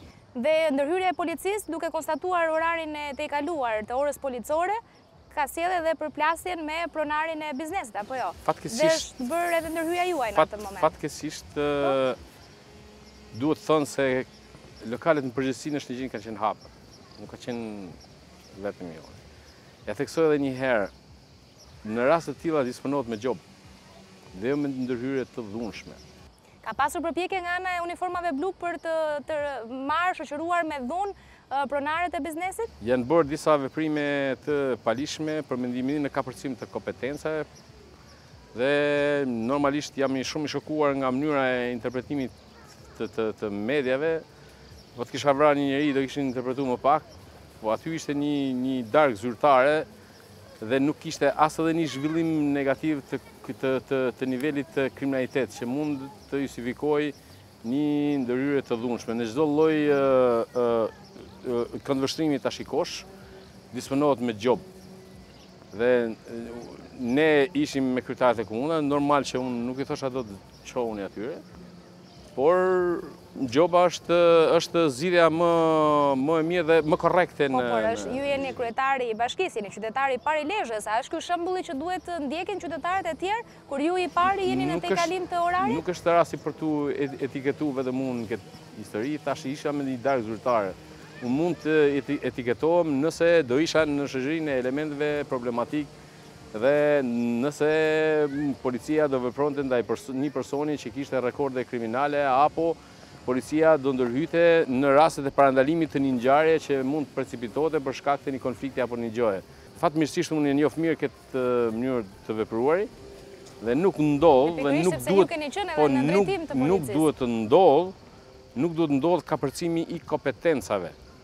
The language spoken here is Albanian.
Dhe ndërhyrja e policisë duke konstatuar orarin e tejkaluar të orës policore, Ka sjellë edhe përplasjen me pronarin e biznesit, apo jo? Fatkeqësisht... Dhe është bërë edhe ndërhyrja juaj në atë moment. Fatkeqësisht, duhet të thënë se lokalet në përgjithësi në Shëngjin kanë qenë hapur. Nuk ka qenë vetëm kjo. E theksoj edhe një herë, në raste të tilla disponohet me gjobë, dhe jo me ndërhyrje të dhunshme. Ka pasur përpjekje nga ana e uniformave blu për të të marrë shoqëruar me dhunë pronarët e biznesit? Janë bërë disa veprime të paligjshme për mendimin tim në kapërcim të kompetencave dhe normalisht jam shumë i shokuar nga mënyra e interpretimit të të të mediave. Po të kisha vrarë një njeri do kishin interpretuar më pak, po aty ishte një një darkë zyrtare dhe nuk kishte as edhe një zhvillim negativ të nivelit të kriminalitetit që mund të justifikojë një ndërhyrje të dhunshme. Në çdo lloj këndvështrimi ta shikosh, disponohet me gjobë. Dhe ne ishim me kryetarët e komunave, normal që unë nuk i thosha dot çohuni atyre, Por gjoba është është zgjidhja më më e mirë dhe më korrekte po, në Po, por është ju jeni kryetari i bashkisë, jeni qytetari i parë i Lezhës, a është ky shembulli që duhet të ndjekin qytetarët e tjerë kur ju i pari jeni në tejkalim të orarit? Nuk është rasti për t'u etiketu vetëm unë në këtë histori, tash isha me një darkë zyrtare. Unë mund të etiketohem nëse do isha në shoqërinë e elementëve problematikë Dhe nëse policia do vepronte ndaj një personi që kishte rekorde kriminale apo policia do ndërhyte në rastet e parandalimit të një ngjarje që mund të precipitonte për shkak të një konflikti apo një gjëje. Fatmirësisht unë e njoh mirë këtë mënyrë të vepruari dhe nuk ndodh dhe nuk duhet po nuk duhet të ndodh nuk duhet të ndodh kapërcimi i kompetencave.